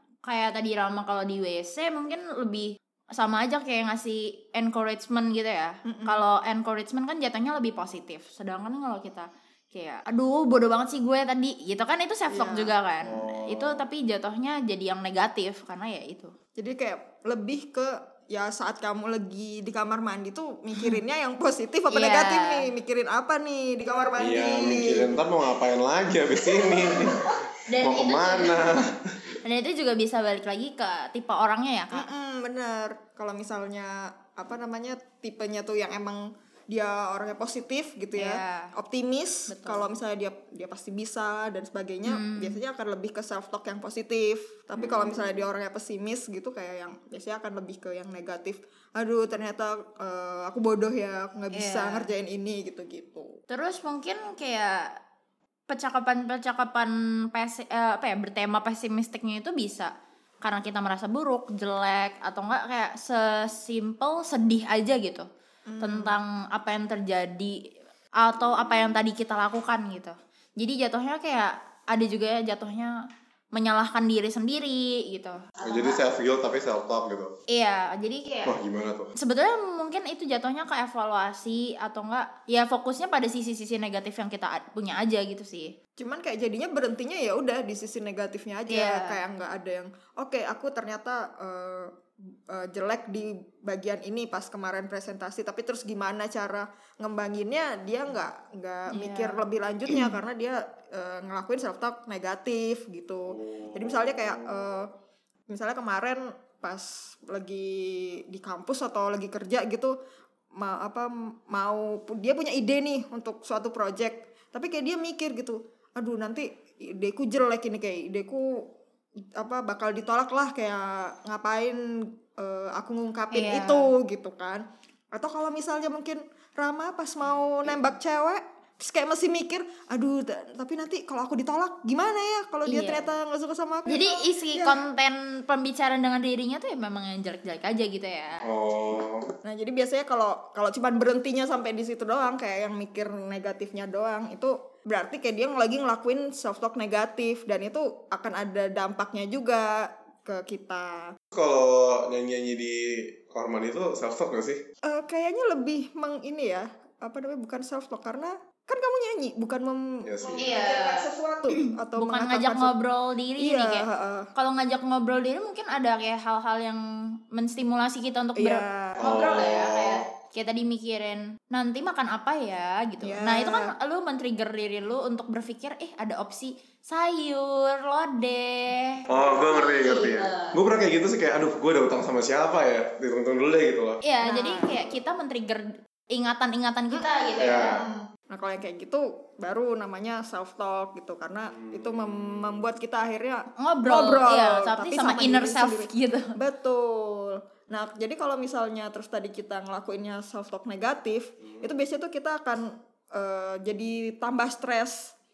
kayak tadi Rama kalau di WC mungkin lebih sama aja kayak ngasih encouragement gitu ya. Kalau encouragement kan jatuhnya lebih positif. Sedangkan kalau kita kayak aduh bodoh banget sih gue tadi gitu kan itu self talk Iya. juga kan. Oh. itu tapi jatuhnya jadi yang negatif karena ya itu. Jadi kayak lebih ke ya saat kamu lagi di kamar mandi tuh mikirinnya yang positif apa Iya. negatif nih? Mikirin apa nih di kamar mandi? Iya mikirin ntar mau ngapain lagi habis ini? Dan Mau itu ke mana dan itu juga bisa balik lagi ke tipe orangnya ya kak? Mm-mm, bener. Kalau misalnya apa namanya tipenya tuh yang emang dia orangnya positif gitu ya Iya. optimis kalau misalnya dia dia pasti bisa dan sebagainya biasanya akan lebih ke self talk yang positif. Tapi kalau misalnya dia orangnya pesimis gitu kayak yang biasanya akan lebih ke yang negatif. Aduh ternyata eh, aku bodoh ya aku nggak bisa Iya. ngerjain ini gitu gitu Terus mungkin kayak percakapan-percakapan pesi, eh, apa ya bertema pesimistiknya itu bisa. Karena kita merasa buruk, jelek atau enggak kayak sesimpel sedih aja gitu. Tentang apa yang terjadi atau apa yang tadi kita lakukan gitu. Jadi jatuhnya kayak ada juga ya jatuhnya menyalahkan diri sendiri gitu Oh, jadi self guilt tapi self talk gitu. iya jadi kayak Wah gimana tuh? sebetulnya mungkin itu jatuhnya ke evaluasi atau enggak ya fokusnya pada sisi-sisi negatif yang kita punya aja gitu sih cuman kayak jadinya berhentinya ya udah di sisi negatifnya aja Iya. kayak nggak ada yang oke aku ternyata eh, eh, jelek di bagian ini pas kemarin presentasi tapi terus gimana cara ngembanginnya dia nggak nggak Iya. mikir lebih lanjutnya karena dia eh, ngelakuin self talk negatif gitu jadi misalnya kayak eh, misalnya kemarin pas lagi di kampus atau lagi kerja gitu ma apa mau dia punya ide nih untuk suatu project tapi kayak dia mikir gitu aduh nanti ideku jelek ini kayak ideku apa bakal ditolak lah kayak ngapain eh, aku ngungkapin Iya. itu gitu kan atau kalau misalnya mungkin Rama pas mau nembak cewek terus kayak masih mikir aduh ta- tapi nanti kalau aku ditolak gimana ya kalau dia Iya. ternyata nggak suka sama aku jadi isi Ya. konten pembicaraan dengan dirinya tuh ya memang yang jelek-jelek aja gitu ya Oh, Nah, jadi biasanya kalau kalau cuman berhentinya sampai di situ doang kayak yang mikir negatifnya doang itu berarti kayak dia lagi ngelakuin self talk negatif dan itu akan ada dampaknya juga ke kita. kalau nyanyi-nyanyi di kamar mandi itu self talk gak sih? Eh, kayaknya lebih meng ini ya, apa namanya bukan self talk karena kan kamu nyanyi bukan mem Iya sih. Iya. sesuatu atau bukan ngajak ngobrol diri Iya, nih kayak heeh. kalau ngajak ngobrol diri mungkin ada kayak hal-hal yang menstimulasi kita untuk ber- Iya. ngobrol lah ya Oh. kayak kayak tadi mikirin nanti makan apa ya gitu. Iya. Nah, itu kan lu men-trigger diri lu untuk berpikir eh ada opsi sayur, lodeh. Oh, gue ngerti, ngerti ya. Gue pernah kayak gitu sih, kayak aduh gue ada utang sama siapa ya? Dihitung-hitung dulu deh gitu loh. Iya, Nah. jadi kayak kita men-trigger ingatan-ingatan kita gitu Ya. ya. Nah kalau yang kayak gitu baru namanya self talk gitu karena itu mem- membuat kita akhirnya Ngobrol, Ngobrol, iya, tapi, tapi sama, sama inner self sendiri. gitu. Betul. Nah, jadi kalau misalnya terus tadi kita ngelakuinnya self talk negatif, itu biasanya tuh kita akan eh, jadi tambah stres.